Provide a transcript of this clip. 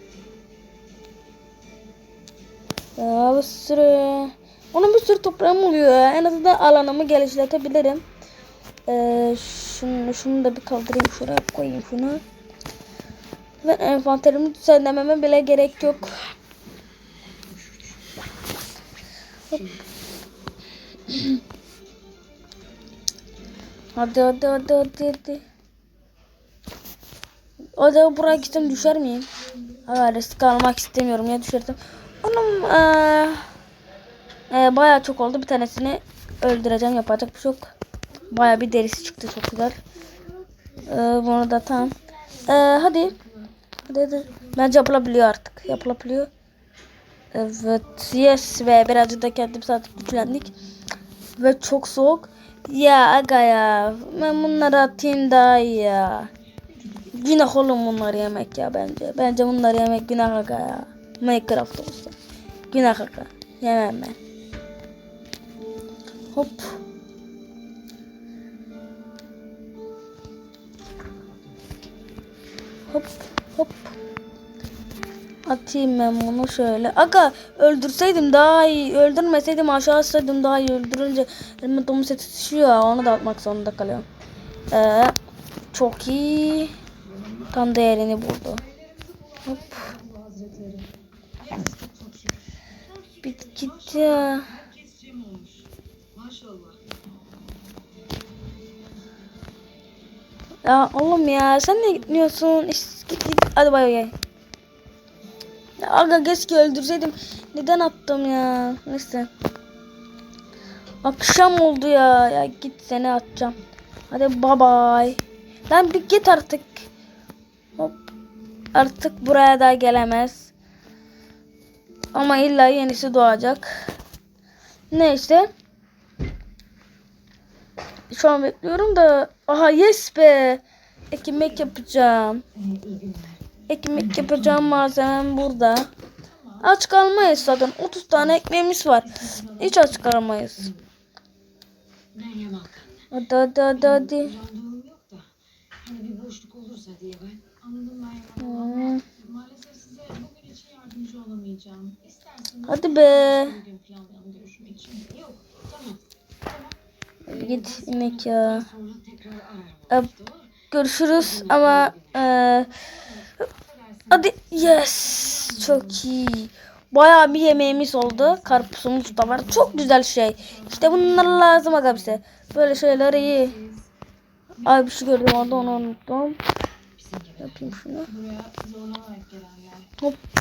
Ya bir sürü. Onun bir sürü toprağım oluyor ya. En azından alanımı geliştirebilirim. Ee, şunu, şunu da bir kaldırayım şuraya koyayım şunu. Ve envanterimi düzenlememe bile gerek yok. Hadi hadi hadi hadi hadi. Acaba buraya gitsem düşer miyim? Ha, risk almak istemiyorum ya düşersem. Onun eee ee, bayağı çok oldu. Bir tanesini öldüreceğim. Yapacak bir şey yok. Bir derisi çıktı. Çok güzel. Ee, bunu da tam. Ee, hadi. Hadi hadi. Bence yapılabiliyor artık. Yapılabiliyor. Evet. Yes ve birazcık da kendim zaten güçlendik. Ve çok soğuk. Ya aga ya. Ben bunları atayım daha iyi ya. Günah oğlum bunları yemek ya bence. Bence bunları yemek günah aga ya. Minecraft olsa. Günah aga. Yemem ben. Hop. Hop hop. Atayım ben bunu şöyle. Aga öldürseydim daha iyi. Öldürmeseydim aşağı atsaydım daha iyi. Öldürünce elime domuz eti düşüyor. Onu da atmak zorunda kalıyorum. Ee, çok iyi. Tam değerini buldu. Hop. Git ya. Ya oğlum ya sen de gitmiyorsun. İşte git git. Hadi bay bay. Ya aga keşke öldürseydim. Neden attım ya? Neyse. Akşam oldu ya. Ya git seni atacağım. Hadi bye bye. Lan bir git artık. Hop. Artık buraya da gelemez. Ama illa yenisi doğacak. Neyse. Şu an bekliyorum da. Aha yes be. Ekmek yapacağım. Ekmek yapacağım malzemem burada. Aç kalmayız zaten. 30 tane ekmeğimiz var. Hiç aç kalmayız. Hadi hadi hadi hadi. Hani bir boşluk olursa diye ben. Anladım Hanım. Hmm, Maalesef size bugün için Hadi be. bugün planlayalım görüşmek için. Yok tamam. Hadi git inek ya. Ee, görüşürüz ama eee, hadi yes çok iyi. Bayağı bir yemeğimiz oldu. Karpuzumuz da var. Çok güzel şey. İşte bunlar lazım aga bize. Böyle şeyler iyi. Ay bir şey gördüm orada onu unuttum. Yapayım şunu. Buraya zorlanarak gelenler, Hop.